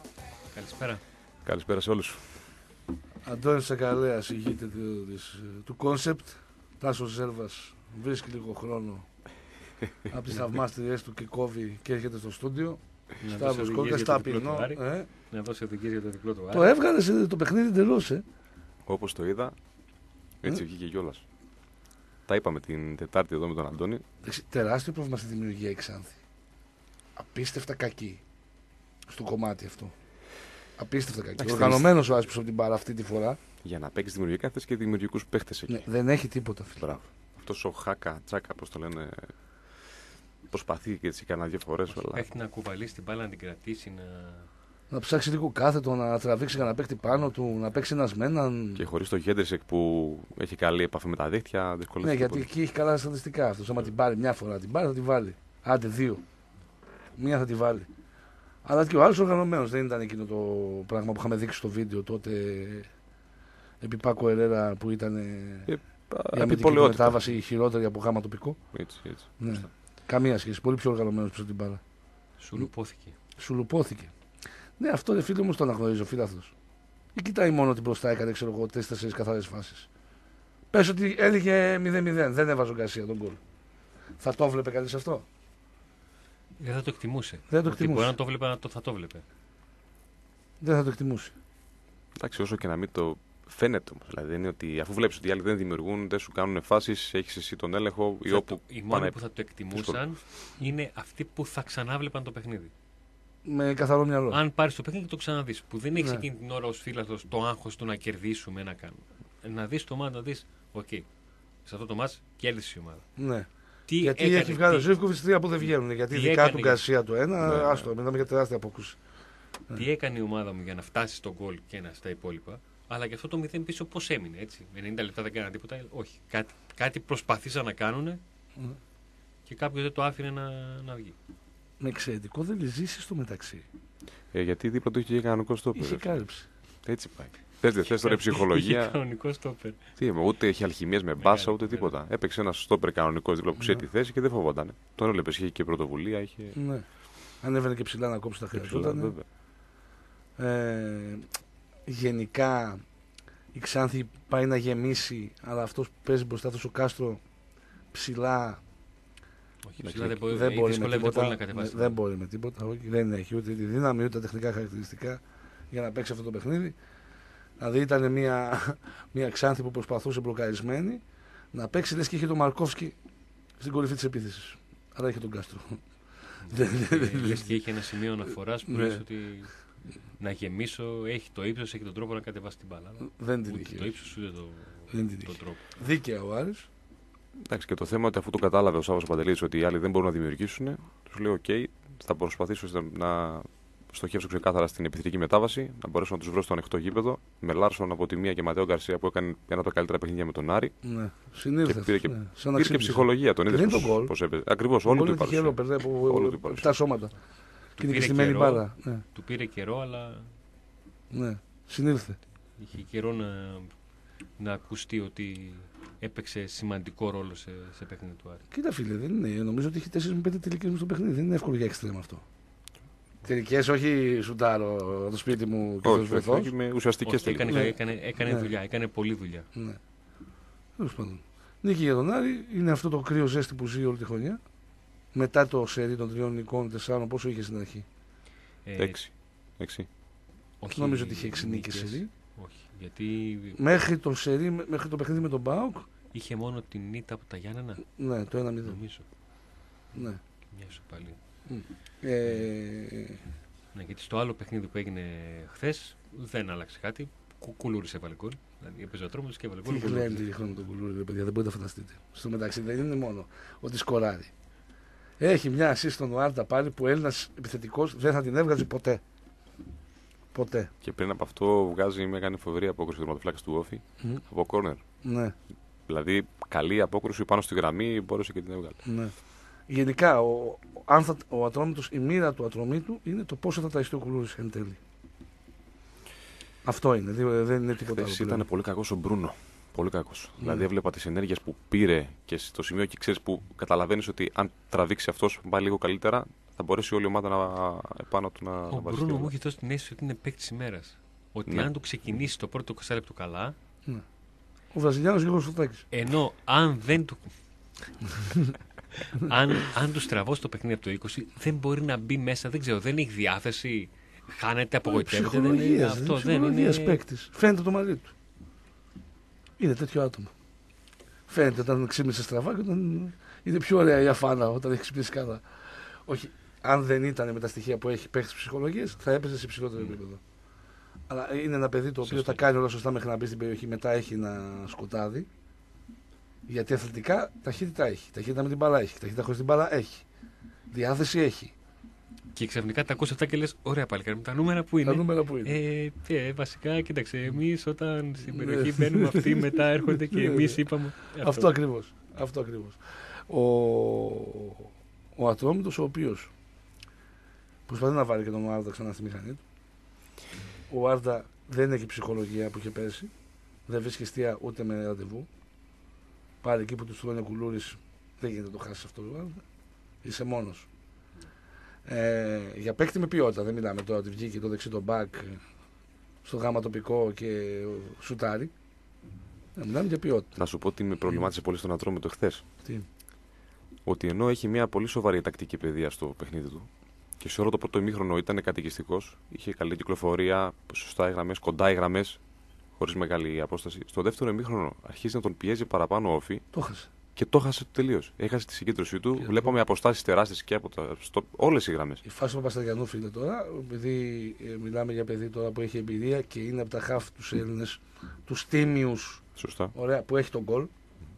Καλησπέρα. Καλησπέρα σε όλους. Αντώνης Σακαλέας ηγείται του, της, του κόνσεπτ. Τάσος Ζέρβας βρίσκει λίγο χρόνο από τις θαυμάστριές του και κόβει και έρχεται στο στούντιο. Να Σταύρος δώσει Κόκκας, οδηγίες για το διπλό ταπεινό. του Άρη. Ε, Να δώσει οδηγίες για το διπλό του το Άρη. έβγαλες σε- το παιχνίδι εντελώς, ε. Όπως το είδα, έτσι Ε. βγήκε κιόλας. Τα είπαμε την Τετάρτη εδώ με τον Αντώνη. Εντάξει, τεράστιο πρόβλημα στη δημιουργία η Ξάνθη. Απίστευτα κακή στο κομμάτι αυτό. Απίστευτα κακή. Εντάξει, Οργανωμένος ο Άσπρος από την μπάρα αυτή τη φορά. Για να παίξεις δημιουργικά θες και δημιουργικούς παίχτες εκεί. Ναι, δεν έχει τίποτα. Φίλε. Μπράβο. Αυτός ο Χάκα, Τσάκα, πώς το λένε. Προσπαθεί και έτσι κανένα δύο φορές. Αλλά... Έχει να κουβαλήσει την μπάλα, να την κρατήσει, να... Να ψάξει λίγο κάθετο, να τραβήξει κανένα παίκτη πάνω του, να παίξει ένας με έναν. Και χωρίς το Γέντρισεκ που έχει καλή επαφή με τα δίχτυα, Ναι, δυσκολεύεται. γιατί πολύ. εκεί έχει καλά στατιστικά αυτό. Άμα την πάρει μια φορά, την πάρει, θα την βάλει. Άντε δύο. Μία θα τη βάλει. Αλλά και ο άλλος οργανωμένος δεν ήταν εκείνο το πράγμα που είχαμε δείξει στο βίντεο τότε επί Πάκο Ερέρα που ήταν Ε, η αμυντική του Επιπολαιότητα. μετάβαση η χειρότερη από γάμα τοπικό. Έτσι, έτσι. Ναι. Καμία σχέση. Πολύ πιο οργανωμένος πίσω την μπάλα. Σου λουπώθηκε. Σου λουπώθηκε. Ναι, αυτό δεν φίλο μου το αναγνωρίζει ο φίλαθλο. Ή κοιτάει μόνο ότι μπροστά έκανε, ξέρω εγώ, τρει-τέσσερι καθαρές φάσεις. Πες ότι έλεγε 0-0, δεν έβαζε ο Γκαρσία τον γκολ. Θα το βλέπει κανείς αυτό; Δεν θα το εκτιμούσε. Δεν το Ότι εκτιμούσε. Μπορεί να το βλέπει, να το, θα το βλέπει. Δεν θα το εκτιμούσε. Εντάξει, όσο και να μην το φαίνεται όμως. Δηλαδή δεν είναι ότι αφού βλέπεις ότι οι άλλοι δεν δημιουργούν, δεν σου κάνουν φάσεις, έχεις εσύ τον έλεγχο ή Θα όπου. το- οι πάνε- μόνοι που θα το εκτιμούσαν είναι αυτοί που θα ξανάβλεπαν το παιχνίδι. Με καθαρό μυαλό. Αν πάρεις το παιχνίδι και το ξαναδείς. Που δεν έχεις Ναι. εκείνη την ώρα ως φίλαθλος το άγχος του να κερδίσουμε, να κάνουμε. Να δεις το μάτι, να δεις, οκ, σε αυτό το μάτς κέρδισε η ομάδα. Ναι. Τι Γιατί έκανε, έχει βγάλει ο τι- Ζήφκοβιτς τρία που δεν βγαίνουν. Γιατί τι ειδικά έκανε του για- Γκαρσία το ένα, Ναι, ναι. άστο, μιλάμε για τεράστια απόκρουση. Τι έκανε η ομάδα μου για να φτάσει στον γκολ και να στα υπόλοιπα. Αλλά και αυτό το 0 πίσω πώς έμεινε έτσι. 90 λεπτά δεν κάνανε τίποτα. Όχι. Κάτι, κάτι προσπαθήσαν να κάνουν Ναι. και κάποιος δεν το άφηνε να, να βγει. Με εξαιρετικό δεν ζήσει στο μεταξύ. Ε, γιατί δίπλα του είχε και κανονικό στόπερ. Είχε κάλυψη. Έτσι πάει. Θε δεν θες τώρα η Είχε ψυχολογία. κανονικό στόπερ. Τι είμαι, ούτε έχει αλχημίες με μπάσα, Μεγάλο, ούτε μεγάλο. τίποτα. Έπαιξε ένα στόπερ κανονικό δίπλα που ξέρει Ναι. τη θέση και δεν φοβόταν. Τον έβλεπε, είχε και πρωτοβουλία. Είχε... Ναι. Ανέβαινε και ψηλά να κόψει τα και ψηλά, χρειαζόταν. βέβαια. Ε, γενικά η Ξάνθη πάει να γεμίσει, αλλά αυτός που παίζει μπροστά του ο Κάστρο ψηλά Όχι, Εντάξει, ψηλά δεν μπορεί, δεν μπορεί με δυσκολεύεται τίποτα. πολύ να κατεβάσει. Ναι, δεν μπορεί με τίποτα. Όχι, δεν έχει ούτε τη δύναμη ούτε τα τεχνικά χαρακτηριστικά για να παίξει αυτό το παιχνίδι. Δηλαδή ήταν μια, μια Ξάνθη που προσπαθούσε μπλοκαρισμένη να παίξει λες και είχε τον Μαρκόφσκι στην κορυφή της επίθεσης. Αλλά είχε τον Κάστρο. Δεν- δεν- δεν- Λες και είχε ένα σημείο αναφοράς που Ναι. λες ότι να γεμίσω, έχει το ύψος, έχει τον τρόπο να κατεβάσει την μπάλα. Αλλά Δεν την Ούτε είχε. το ύψος ούτε το, Δεν την τον είχε. τρόπο. Δίκαια ο Άρης. Εντάξει, και το θέμα ότι αφού το κατάλαβε ο Σάββας Παντελής ότι οι άλλοι δεν μπορούν να δημιουργήσουν, τους λέει: Οκ, θα προσπαθήσω ώστε να στοχεύσω ξεκάθαρα στην επιθετική μετάβαση, να μπορέσω να τους βρω στο ανοιχτό γήπεδο. Με Λάρσον από τη μία και Ματέο Γκαρσία που έκανε ένα από τα καλύτερα παιχνίδια με τον Άρη. Ναι. Συνήλθε. Και πήρε και- ναι. Σαν να Πήρε και ξύπνησε. ψυχολογία, τον Και είδες δεν είναι το γκολ. πώς έπαιζε. Ακριβώς, Το όλο γκολ του είναι τυχερό, παρουσία. παιδί, από Όλο του παρουσία. τα σώματα. Του Και είναι και πήρε στημένη καιρό. μπάλα. Ναι. Του πήρε καιρό, αλλά ναι. Συνήλθε. είχε καιρό να, να ακουστεί ότι έπαιξε σημαντικό ρόλο σε, σε παιχνίδι του Άρη. Κοίτα φίλε, δεν είναι. Νομίζω ότι έχει 4 με 5 τελικές μες στο παιχνίδι. Δεν είναι εύκολο για εξτρέμ αυτό. Τελικέ, όχι σουτάρω το σπίτι μου και Όχι, το όχι, βοηθό. όχι, με ουσιαστικές Όχι, έκανε, Ναι. έκανε, έκανε Ναι. δουλειά, έκανε πολλή δουλειά. Ναι. Τέλος πάντων. Νίκη για τον Άρη είναι αυτό το κρύο ζέστη που ζει όλη τη χρονιά. Μετά το σερί των τριών νικών, τεσσάρων, πόσο είχε στην αρχή; Ε, Έξι. Έξι. όχι Νομίζω ότι είχε 6 νίκες νίκες. σερί. Όχι, γιατί Μέχρι το σερί, μέχρι το παιχνίδι με τον Μπάουκ, είχε μόνο την ήττα από τα Γιάννενα, ναι, το 1-0. νομίζω. Ναι. Μια ισοπαλία. Ε, Ναι, γιατί στο άλλο παιχνίδι που έγινε χθες δεν άλλαξε κάτι. Κου, κουλούρι έβαλε γκολ. Δηλαδή έπαιζε ο τρόμος και έβαλε γκολ. Τι γκολ, γλέντι γκολ. ρίχνω με τον κουλούρι, ρε παιδιά, δεν μπορείτε να φανταστείτε. Στο μεταξύ δεν είναι μόνο ότι σκοράρει. Έχει μια assist στον Άρτα πάλι που Έλληνας επιθετικός δεν θα την έβγαζε ποτέ. Ποτέ. Και πριν από αυτό βγάζει μια κάνει φοβερή απόκριση του τερματοφύλακα του Όφη Μμ. από κόρνερ. Ναι, Δηλαδή καλή απόκριση πάνω στη γραμμή μπόρεσε και την έβγαλε. ναι. Γενικά, ο, αν θα, ο ατρόμητος, η μοίρα του ατρομήτου είναι το πόσο θα ταϊστεί ο κουλούρι εν τέλει. Αυτό είναι, δεν δεν είναι τίποτα άλλο. Χθες πλέον. ήταν πολύ κακός ο Μπρούνο. Πολύ κακός. Ναι. Δηλαδή έβλεπα τις ενέργειες που πήρε και στο σημείο και ξέρεις που καταλαβαίνεις ότι αν τραβήξει αυτός πάει λίγο καλύτερα, θα μπορέσει όλη η ομάδα να, επάνω του να, να Ο βάλει Μπρούνο στοιχεία. μου έχει δώσει την αίσθηση ότι είναι παίκτης ημέρας. Ότι Ναι. αν του ξεκινήσει το πρώτο 20 λεπτό καλά, Ο Βραζιλιάνος Γιώργος Σωτάκης. ενώ αν δεν του. αν, αν τους τραβώ στο παιχνίδι από το 20, δεν μπορεί να μπει μέσα, δεν ξέρω, δεν έχει διάθεση, χάνεται, απογοητεύεται. Δεν είναι, Ψυχολογίας. αυτό δεν είναι. Ψυχολογία παίκτης. Φαίνεται το μαλλί του. Είναι τέτοιο άτομο. Φαίνεται όταν ξύπνησε στραβά και όταν είναι πιο ωραία η αφάνα όταν έχεις ξυπνήσει καλά. Όχι, αν δεν ήταν με τα στοιχεία που έχει παίκτης ψυχολογίας, θα έπαιζε σε ψηλότερο επίπεδο. Αλλά είναι ένα παιδί το οποίο Σωστό. τα κάνει όλα σωστά μέχρι να μπει στην περιοχή. Μετά έχει ένα σκοτάδι. Γιατί αθλητικά ταχύτητα έχει. Ταχύτητα με την μπάλα έχει. Ταχύτητα χωρίς την μπάλα έχει. Διάθεση έχει. Και ξαφνικά τα ακούς αυτά και λες: Ωραία, παλικάρι, με τα νούμερα που είναι. Τα νούμερα που είναι. Ε, τι, ε, βασικά, κοίταξε, εμείς όταν στην Ναι. περιοχή μπαίνουμε αυτοί, μετά έρχονται και Ναι, εμείς ναι. είπαμε. Αυτό ακριβώς. Αυτό ακριβώς. Ο, ο Ατρόμητος ο οποίος προσπαθεί να βάλει και τον Άρντα ξανά στη μηχανή του. Ο Άρντα δεν έχει ψυχολογία που είχε πέρσι. Δεν βρίσκει αιστεία ούτε με ραντεβού. Πάλι εκεί που τους τρώνε κουλούρις, δεν γίνεται να το χάσεις αυτό ο Άρντα. Είσαι μόνος. Ε, για παίκτη με ποιότητα. Δεν μιλάμε τώρα ότι βγήκε το δεξί το μπακ στο γάμα τοπικό και σουτάρι. Ε, μιλάμε για ποιότητα. Να σου πω ότι με προβλημάτισε πολύ στον Ατρόμητο χθες. Τι; Ότι ενώ έχει μια πολύ σοβαρή τακτική παιδεία στο παιχνίδι του και σε όλο το πρώτο ημίχρονο ήταν κατοικιστικός, είχε καλή κυκλοφορία, σωστά οι γραμμές, κοντά οι γραμμές, χωρίς μεγάλη απόσταση. Στο δεύτερο ημίχρονο αρχίζει να τον πιέζει παραπάνω ο Όφη Το χάσε. και το έχασε τελείως. Έχασε τη συγκέντρωσή του. Και Βλέπαμε αποστάσεις τεράστιες και από τα, στο, όλες οι γραμμές. Η φάση του Παπασταριανού, φίλε, τώρα, επειδή ε, μιλάμε για παιδί τώρα που έχει εμπειρία και είναι από τα χάφ τους Έλληνες, τους τίμιους, Σωστά. ωραία, που έχει τον γκολ.